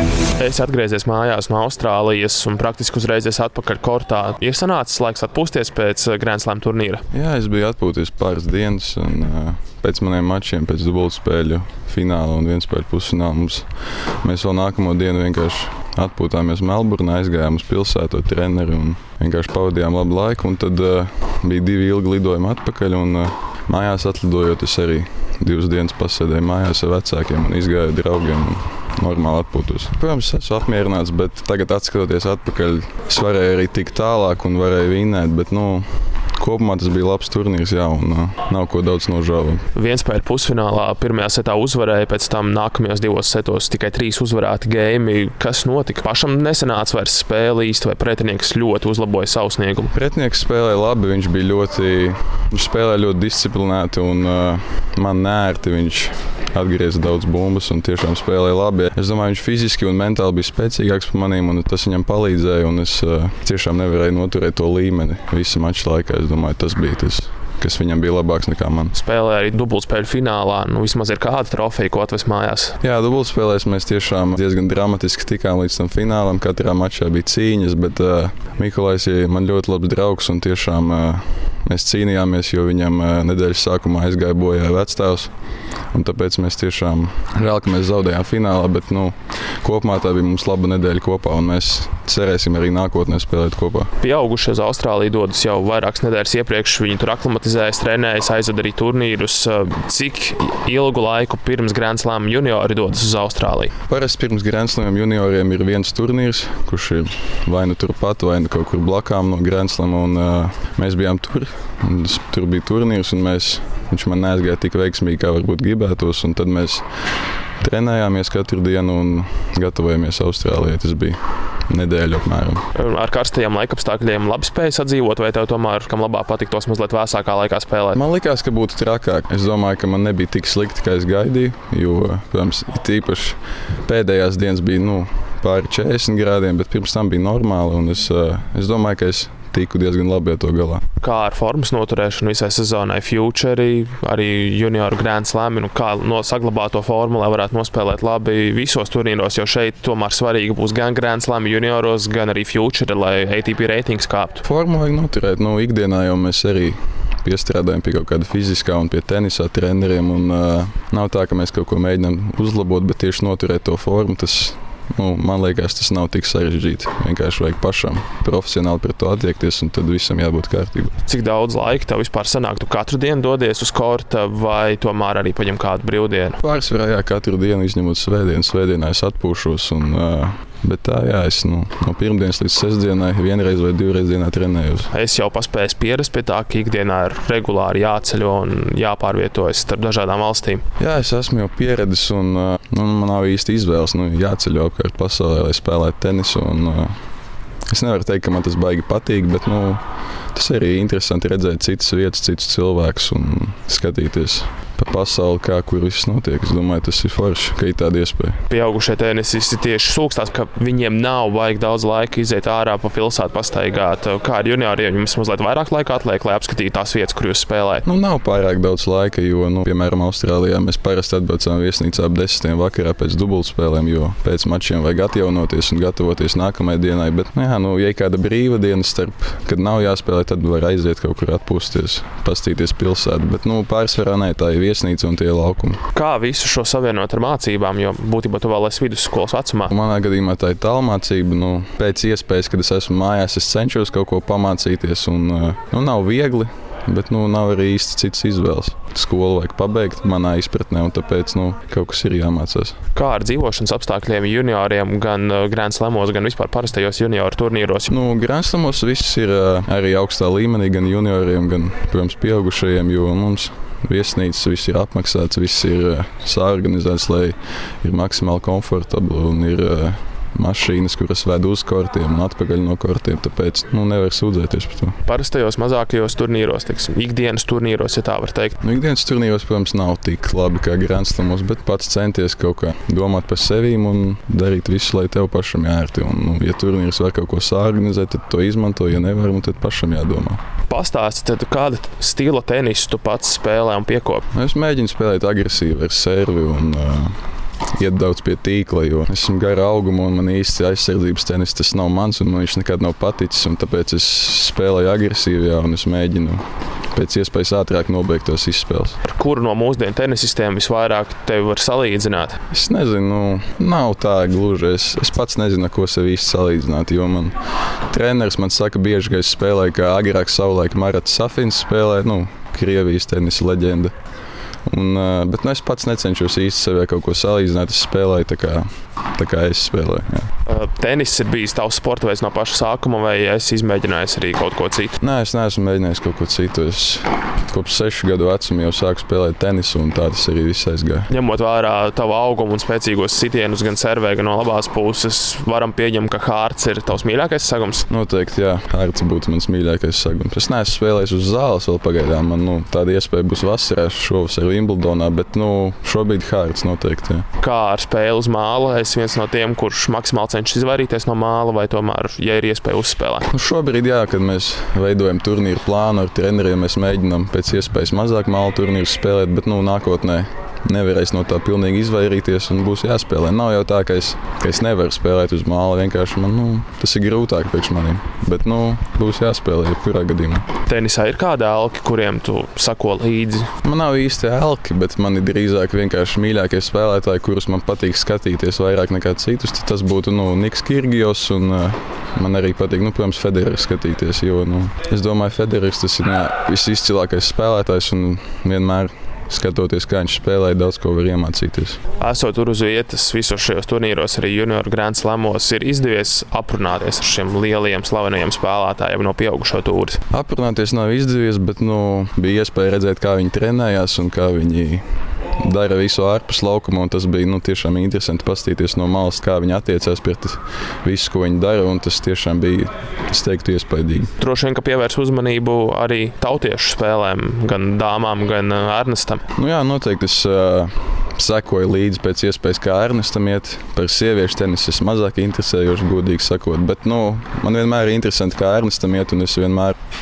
Es atgriezies mājās no Austrālijas un praktiski uzreiz esmu atpakaļ kortā. Ir sanācis laiks atpūsties pēc eh, Grand Slam turnīra. Jā, es biju atpūties pāris dienas. Un, uh, pēc maniem mačiem, pēc dubultspēļu fināla un vienspēļu pusfināla mums, mēs vēl nākamo dienu vienkārši atpūtāmies Melburnā, aizgājām uz pilsētu ar treneri un vienkārši pavadījām labu laiku. Un tad uh, bija divi ilgi lidojumi atpakaļ. Un, uh, mājās atlidojot, es arī divas dienas pasēdēju mājās ar vecākiem un izgāju draugiem. Un, normāli atpūtos. Protams, esmu apmierināts, bet tagad, skatoties atpakaļ, es varēju arī tikt tālāk un varēju vinēt. Bet, nu, kopumā tas bija labs turnīrs, jā, un uh, nav ko daudz nožēlot. Vienspēļu pusfinālā pirmajā setā uzvarēja, pēc tam nākamajos divos setos tikai trīs uzvarēti game. Kas notika? Pašam nesenāca vairs spēle īsti, vai pretinieks ļoti uzlaboja savu sniegumu? Pretinieks spēlēja labi, viņš bija ļoti, viņš spēlēja ļoti disciplinēti un uh, man nērti. Viņš atgrieza daudz bumbas un tiešām spēlēja labi. Es domāju, viņš fiziski un mentāli bija spēcīgāks par maniem, un tas viņam palīdzēja. Es uh, tiešām nevarēju noturēt to līmeni visu maču laikā. Domāju, tas bija tas kas viņam bija labāks nekā man. Spēlēja arī dubultspēļu finālā. Nu, vismaz ir kāda trofeja, ko atvest mājās. Jā, dubultspēlēs mēs tiešām diezgan dramatiski tikām līdz tam finālam. Katrā mačā bija cīņas, bet uh, Mikulais ir man ļoti labs draugs un tiešām uh, mēs cīnījāmies, jo viņam uh, nedēļas sākumā aizgāja bojā vecstāvs. Un tāpēc mēs tiešām ka mēs zaudējām finālā, bet nu, kopumā tā bija mums laba nedēļa kopā, un mēs cerēsim arī nākotnē spēlēt kopā. Pieaugušie uz Austrāliju dodas jau vairākas nedēļas iepriekš. Viņi tur aklimatizējas, trenējas, aizved arī turnīrus. Cik ilgu laiku pirms Grand Slam juniori dodas uz Austrāliju? Parasti pirms Grand Slam junioriem ir viens turnīrs, kurš ir vai nu turpat, vai nu kaut kur blakām no Grand Slam. Un, uh, mēs bijām tur, tur bija turnīrs, un mēs, viņš man neaizgāja tik veiksmīgi, kā varbūt gribētos. Tad mēs trenējāmies katru dienu un gatavojamies Austrālijai. Tas bija nedēļa apmēram. Ar karstajiem laikapstākļiem labi spēja sadzīvot, vai tev tomēr kam labāk patiktos mazliet vēsākā laikā spēlēt? Man liekas, ka būtu trakāk. Es domāju, ka man nebija tik slikti, kā es gaidīju. Jo, protams, tīpaši pēdējās dienas bija nu, pāri 40 grādiem, bet pirms tam bija normāli. Es, eh, es domāju, ka es tiku diezgan labi ar to galā. Kā ar formas noturēšanu visai sezonai, Future, arī junioru Grand Slam, nu, kā no saglabāt to formu, lai varētu nospēlēt labi visos turnīros, jo šeit tomēr svarīgi būs gan Grand Slam junioros, gan arī Future, lai ATP reitings kāptu. Formu vajag noturēt, nu, ikdienā jau mēs arī piestrādājam pie kaut kāda fiziskā un pie tenisa treneriem. Un, uh, nav tā, ka mēs kaut ko mēģinām uzlabot, bet tieši noturēt to formu. Tas, Nu, man liekas, tas nav tik sarežģīti. Vienkārši vajag pašam profesionāli pret to attiekties, un tad visam jābūt kārtībā. Cik daudz laika tev vispār sanāk? Tu katru dienu dodies uz korta, vai tomēr arī paņem kādu brīvdienu? Pārsvarā jā, katru dienu izņemot svētdienu. Svētdienā es atpūšos. Un, uh, Bet tā, jā, es nu, no pirmdienas līdz sestdienai vienreiz vai divreiz dienā trenējos. Es jau paspēju pierast pie tā, ka ikdienā ir regulāri jāceļo un jāpārvietojas starp dažādām valstīm. Jā, es esmu jau pieredzis un nu, man nav īsti izvēles. Nu, jāceļo apkārt pasaulē, lai spēlētu tenisu. Un, es nevaru teikt, ka man tas baigi patīk, bet nu, tas arī ir interesanti redzēt citas vietas, citus cilvēkus un skatīties pa pasauli, kā kur viss notiek. Es domāju, tas ir forši, ka ir tāda iespēja. Pieaugušie tenisisti tieši sūkstās, ka viņiem nav vajag daudz laika iziet ārā pa pilsētu, pastaigāt. Kā ar junioriem jums mazliet vairāk laika atliek, lai apskatītu tās vietas, kur jūs spēlējat? Nu, nav pārāk daudz laika, jo, nu, piemēram, Austrālijā mēs parasti atbraucam viesnīcā ap desmitiem vakarā pēc dubultspēlēm, jo pēc mačiem vajag atjaunoties un gatavoties nākamajai dienai. Bet, nu, jā, nu, ja ir kāda brīva diena starp, kad nav jāspēlē, tad var aiziet kaut kur atpūsties, pastīties pilsētu. Bet, nu, pārsvarā nē, tā ir viesnīca un tie laukumi. Kā visu šo savienot ar mācībām, jo būtībā tu vēl esi vidusskolas vecumā? Manā gadījumā tā ir tālmācība. Nu, pēc iespējas, kad es esmu mājās, es cenšos kaut ko pamācīties. Un, nu, nav viegli, bet nu, nav arī īsti citas izvēles. Skolu vajag pabeigt, manā izpratnē, un tāpēc nu, kaut kas ir jāmācās. Kā ar dzīvošanas apstākļiem junioriem, gan Grand Slamos, gan vispār parastajos junioru turnīros? Nu, Grand Slamos viss ir arī augstā līmenī, gan junioriem, gan, protams, pieaugušajiem, jo mums viesnīcas, viss ir apmaksāts, viss ir sāorganizēts, lai ir maksimāli komfortabli un ir mašīnas, kuras ved uz kortiem un atpakaļ no kortiem. Tāpēc nu, nevar sūdzēties par to. Parastajos mazākajos turnīros, teiksim, ikdienas turnīros, ja tā var teikt. Nu, ikdienas turnīros, protams, nav tik labi kā Grandslamos, bet pats centies kaut kā domāt par sevi un darīt visu, lai tev pašam jārti. Un, nu, ja turnīrs var kaut ko sāorganizēt, tad to izmanto. Ja nevar, tad pašam jādomā. Pastāstiet, kāda stila tenisu tu pats spēlē un piekopi? Es mēģinu spēlēt agresīvi ar servi. Un, uh, iet daudz pie tīkla, jo esmu gara auguma un man īsti aizsardzības tenis tas nav mans, un man viņš nekad nav paticis. Tāpēc es spēlēju agresīvi, jā, un es mēģinu pēc iespējas ātrāk nobeigt tos izspēles. Ar kuru no mūsdienu tenisistiem visvairāk tevi var salīdzināt? Es nezinu, nu, nav tā gluži. Es, es pats nezinu, ko sev īsti salīdzināt. Jo man treneris man saka, bieži, ka es spēlēju kā agrāk, savulaik Marats Safins spēlēja, nu, Krievijas tenisa leģenda. Un, bet nu, es pats necenšos īsti sevi kaut ko salīdzināt. Es spēlēju tā kā, es spēlēju. Jā. Tenis ir bijis tavs sporta veids no paša sākuma, vai es izmēģināju arī kaut ko citu? Nē, es neesmu mēģinājis kaut ko citu. Es kopš sešu gadu vecuma jau sāku spēlēt tenisu, un tā tas arī viss aizgāja. Ņemot vērā tavu augumu un spēcīgos sitienus, gan servē, gan no labās puses, varam pieņemt, ka hārts ir tavs mīļākais sagums. Noteikti, jā, hārts būtu mans mīļākais sagums. Es neesmu spēlējis uz zāles vēl pagaidām. Man nu, tāda iespēja būs vasarā šovasar Wimbledonā, bet nu, šobrīd hārts noteikti. Jā. Kā ar spēli uz māla? Es viens no tiem, kurš maksimāli cenšas izvairīties no māla, vai tomēr, ja ir iespēja uzspēlēt? Nu, šobrīd, jā, kad mēs veidojam turnīru plānu ar treneriem, mēs mēģinām pēc iespējas mazāk māla turnīru spēlēt, bet nu, nākotnē nevarēs no tā pilnīgi izvairīties un būs jāspēlē. Nav jau tā, ka es, ka es nevaru spēlēt uz māla. Vienkārši man nu, tas ir grūtāk priekš maniem. Bet nu, būs jāspēlē jebkurā gadījumā. Tenisā ir kādi elki, kuriem tu sako līdzi? Man nav īsti elki, bet man ir drīzāk vienkārši mīļākie spēlētāji, kurus man patīk skatīties vairāk nekā citus. Tas būtu nu, Niks Kirgijos un uh, man arī patīk, nu, protams, Federers skatīties. Jo, nu, es domāju, Federers tas ir visizcilākais spēlētājs un vienmēr skatoties, kā viņš spēlēja, daudz ko var iemācīties. Esot tur uz vietas visos šajos turnīros, arī junior Grand Slamos, ir izdevies aprunāties ar šiem lielajiem, slavenajiem spēlētājiem no pieaugušo tūri. Aprunāties nav izdevies, bet nu, bija iespēja redzēt, kā viņi trenējās un kā viņi dara visu ārpus laukuma. Tas bija nu, tiešām interesanti paskatīties no malas, kā viņi attiecās pret visu, ko viņi dara. Tas tiešām bija, es teiktu, iespaidīgi. Droši vien, ka pievērs uzmanību arī tautiešu spēlēm, gan dāmām, gan Ernestam. Nu, jā, noteikti. Es, uh, sekoju līdzi pēc iespējas, kā Ernestam iet. Par sieviešu tenisu es mazāk interesējoši, godīgi sakot. Bet nu, man vienmēr ir interesanti, kā Ernestam iet, un es vienmēr